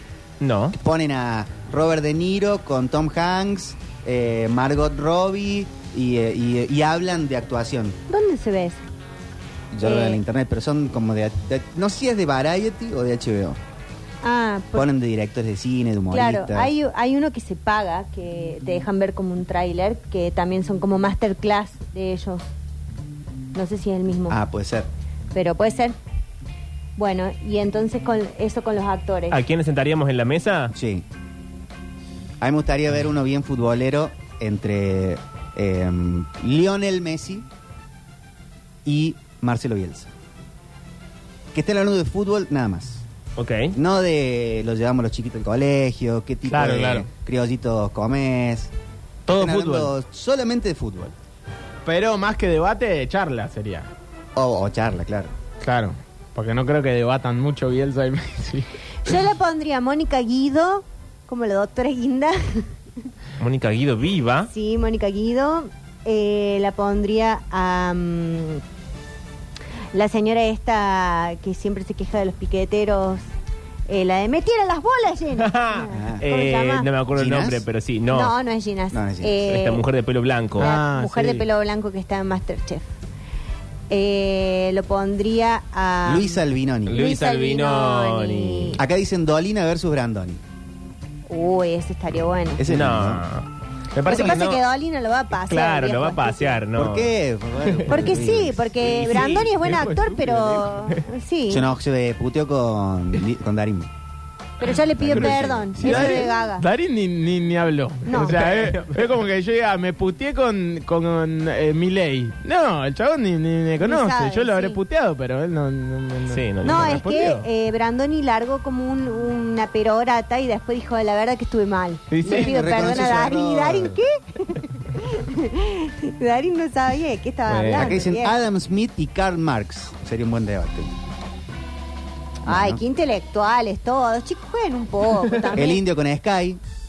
no. Ponen a Robert De Niro con Tom Hanks, eh, Margot Robbie y, eh, y- y hablan de actuación. ¿Dónde se ve eso? Yo lo veo en Eh. internet, pero son como de, de- No sé si es de Variety o de HBO. Ah, por- Ponen de directores de cine, de humoristas. claro. Hay, hay uno que se paga, que te dejan ver como un tráiler, que también son como masterclass de ellos. No sé si es el mismo, Ah, puede ser. pero puede ser. Bueno, y entonces con eso con los actores. ¿A quiénes sentaríamos en la mesa? Sí. A mí me gustaría ver uno bien futbolero entre em, Lionel Messi y Marcelo Bielsa. Que estén hablando de fútbol nada más. Ok. No de los llevamos los chiquitos al colegio, qué tipo Claro, de claro. criollitos comes. Todo Estén fútbol. hablando Solamente de fútbol. Pero más que debate, charla sería. O, o charla, claro. Claro. Porque no creo que debatan mucho Bielsa y Messi. Yo le pondría a Mónica Guido, como la doctora Guinda. Mónica Guido viva. Sí, Mónica Guido. Eh, la pondría a mm, la señora esta que siempre se queja de los piqueteros. eh, la de me tiran las bolas llenas. ¿Cómo se Eh, llama? no me acuerdo el ¿Ginas? nombre, pero sí, no. no. no, es Ginas. No, no es Ginas. Eh, Esta mujer de pelo blanco. Ah, mujer sí. de pelo blanco que está en Masterchef. Eh, lo pondría a Luis Albinoni. Lu- Luis Albinoni. Acá dicen Dolina versus Brandoni. Uy, ese estaría bueno. Ese no. Me Lo que pasa no- es que Dolina lo va a pasear. Claro, viejo, lo va a estúpido. pasear, ¿no? ¿Por qué? Bueno, Porque sí, porque Sí, sí, Brandoni es buen viejo actor, estúpido, pero sí. Yo no, se puteó con, Di- con Darín. Pero ya le pide Creo que sí. perdón. Sí, eso Darín- de Gaga. Darín ni, ni, ni habló. No. O sea, es, es como que llega, me puteé con, con eh, Milei. No, el chabón ni, ni me conoce. sabe, Yo lo habré sí. puteado, pero él no. no, no- no. Sí, no, No, es que respondió. eh, Brandoni largó como un- una perorata y después dijo, la verdad que estuve mal. Sí, Le sí, pido reconoce perdón a su Darín. ¿Y error. Darín qué? Darín no sabía de qué estaba Bueno, hablando. Acá dicen "Ah, viejo. Adam Smith y Karl Marx. Sería un buen debate. Ay, Bueno. qué intelectuales todos. Chicos, jueguen un poco también. El indio con Sky.